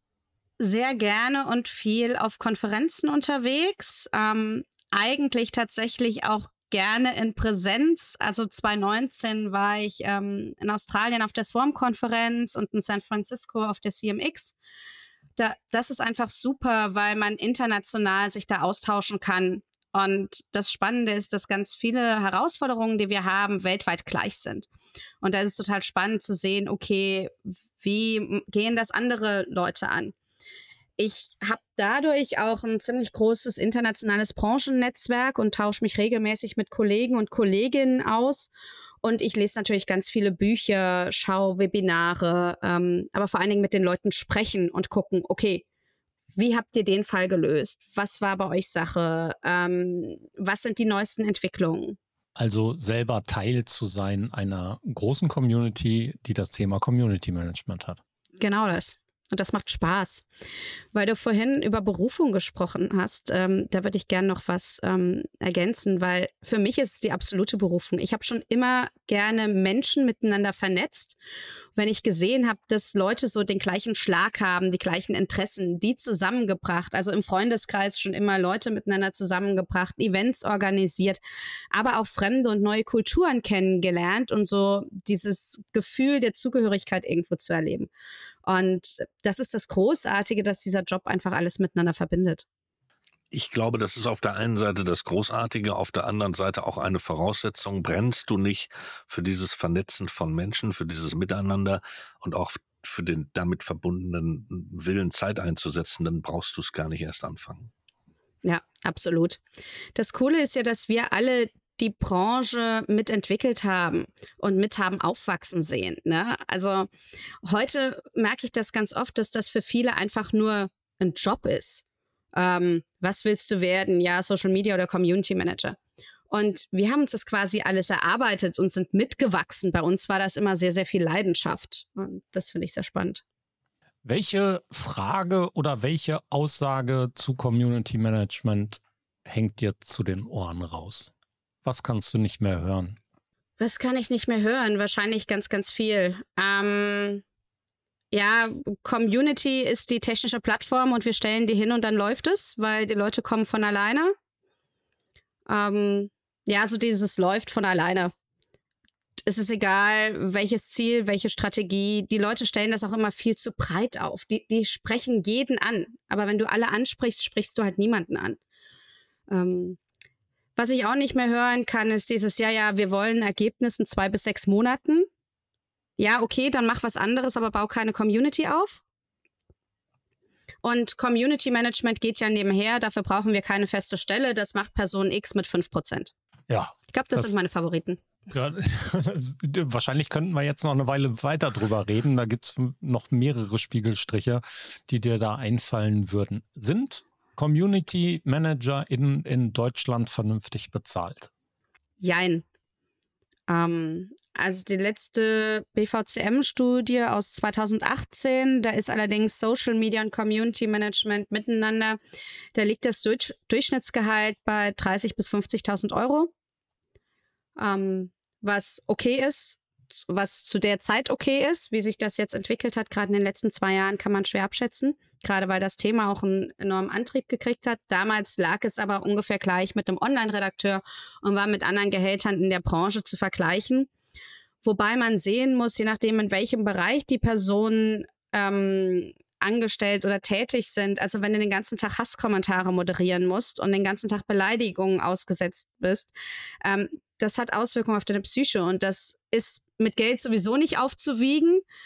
sehr gerne und viel auf Konferenzen unterwegs. Ähm, eigentlich tatsächlich auch gerne in Präsenz. Also 2019 war ich ähm, in Australien auf der Swarm-Konferenz und in San Francisco auf der CMX da, das ist einfach super, weil man international sich da austauschen kann. Und das Spannende ist, dass ganz viele Herausforderungen, die wir haben, weltweit gleich sind. Und da ist es total spannend zu sehen, okay, wie gehen das andere Leute an? Ich habe dadurch auch ein ziemlich großes internationales Branchennetzwerk und tausche mich regelmäßig mit Kollegen und Kolleginnen aus. Und ich lese natürlich ganz viele Bücher, schaue Webinare, ähm, aber vor allen Dingen mit den Leuten sprechen und gucken, okay, wie habt ihr den Fall gelöst? Was war bei euch Sache? Ähm, was sind die neuesten Entwicklungen? Also selber Teil zu sein einer großen Community, die das Thema Community Management hat. Genau das. Und das macht Spaß. Weil du vorhin über Berufung gesprochen hast, ähm, da würde ich gerne noch was ähm, ergänzen, weil für mich ist es die absolute Berufung. Ich habe schon immer gerne Menschen miteinander vernetzt. Wenn ich gesehen habe, dass Leute so den gleichen Schlag haben, die gleichen Interessen, die zusammengebracht, also im Freundeskreis schon immer Leute miteinander zusammengebracht, Events organisiert, aber auch fremde und neue Kulturen kennengelernt und so dieses Gefühl der Zugehörigkeit irgendwo zu erleben. Und das ist das Großartige, dass dieser Job einfach alles miteinander verbindet. Ich glaube, das ist auf der einen Seite das Großartige, auf der anderen Seite auch eine Voraussetzung. Brennst du nicht für dieses Vernetzen von Menschen, für dieses Miteinander und auch für den damit verbundenen Willen, Zeit einzusetzen, dann brauchst du es gar nicht erst anfangen. Ja, absolut. Das Coole ist ja, dass wir alle die Branche mitentwickelt haben und mit haben aufwachsen sehen. Ne? Also heute merke ich das ganz oft, dass das für viele einfach nur ein Job ist. Ähm, was willst du werden? Ja, Social Media oder Community Manager. Und wir haben uns das quasi alles erarbeitet und sind mitgewachsen. Bei uns war das immer sehr, sehr viel Leidenschaft. Und das finde ich sehr spannend. Welche Frage oder welche Aussage zu Community Management hängt dir zu den Ohren raus? Was kannst du nicht mehr hören? Was kann ich nicht mehr hören? Wahrscheinlich ganz, ganz viel. Ähm, ja, Community ist die technische Plattform und wir stellen die hin und dann läuft es, weil die Leute kommen von alleine. Ähm, ja, so dieses läuft von alleine. Es ist egal, welches Ziel, welche Strategie. Die Leute stellen das auch immer viel zu breit auf. Die, die sprechen jeden an. Aber wenn du alle ansprichst, sprichst du halt niemanden an. Ähm, was ich auch nicht mehr hören kann, ist dieses, ja, ja, wir wollen ein Ergebnis in zwei bis sechs Monaten. Ja, okay, dann mach was anderes, aber bau keine Community auf. Und Community Management geht ja nebenher, dafür brauchen wir keine feste Stelle. Das macht Person X mit 5%. Ja. Ich glaube, das, das, sind meine Favoriten. Ja, wahrscheinlich könnten wir jetzt noch eine Weile weiter drüber reden. Da gibt es noch mehrere Spiegelstriche, die dir da einfallen würden. Sind Community Manager in, in Deutschland vernünftig bezahlt? Jein. Ähm, also die letzte BVCM-Studie aus 2018, da ist allerdings Social Media und Community Management miteinander. Da liegt das Durch Durchschnittsgehalt bei 30.000 bis 50.000 Euro, ähm, was okay ist, was zu der Zeit okay ist. Wie sich das jetzt entwickelt hat, gerade in den letzten zwei Jahren, kann man schwer abschätzen gerade weil das Thema auch einen enormen Antrieb gekriegt hat. Damals lag es aber ungefähr gleich mit einem Online-Redakteur und war mit anderen Gehältern in der Branche zu vergleichen. Wobei man sehen muss, je nachdem, in welchem Bereich die Personen ähm, angestellt oder tätig sind, also wenn du den ganzen Tag Hasskommentare moderieren musst und den ganzen Tag Beleidigungen ausgesetzt bist, ähm, das hat Auswirkungen auf deine Psyche und das ist mit Geld sowieso nicht aufzuwiegen.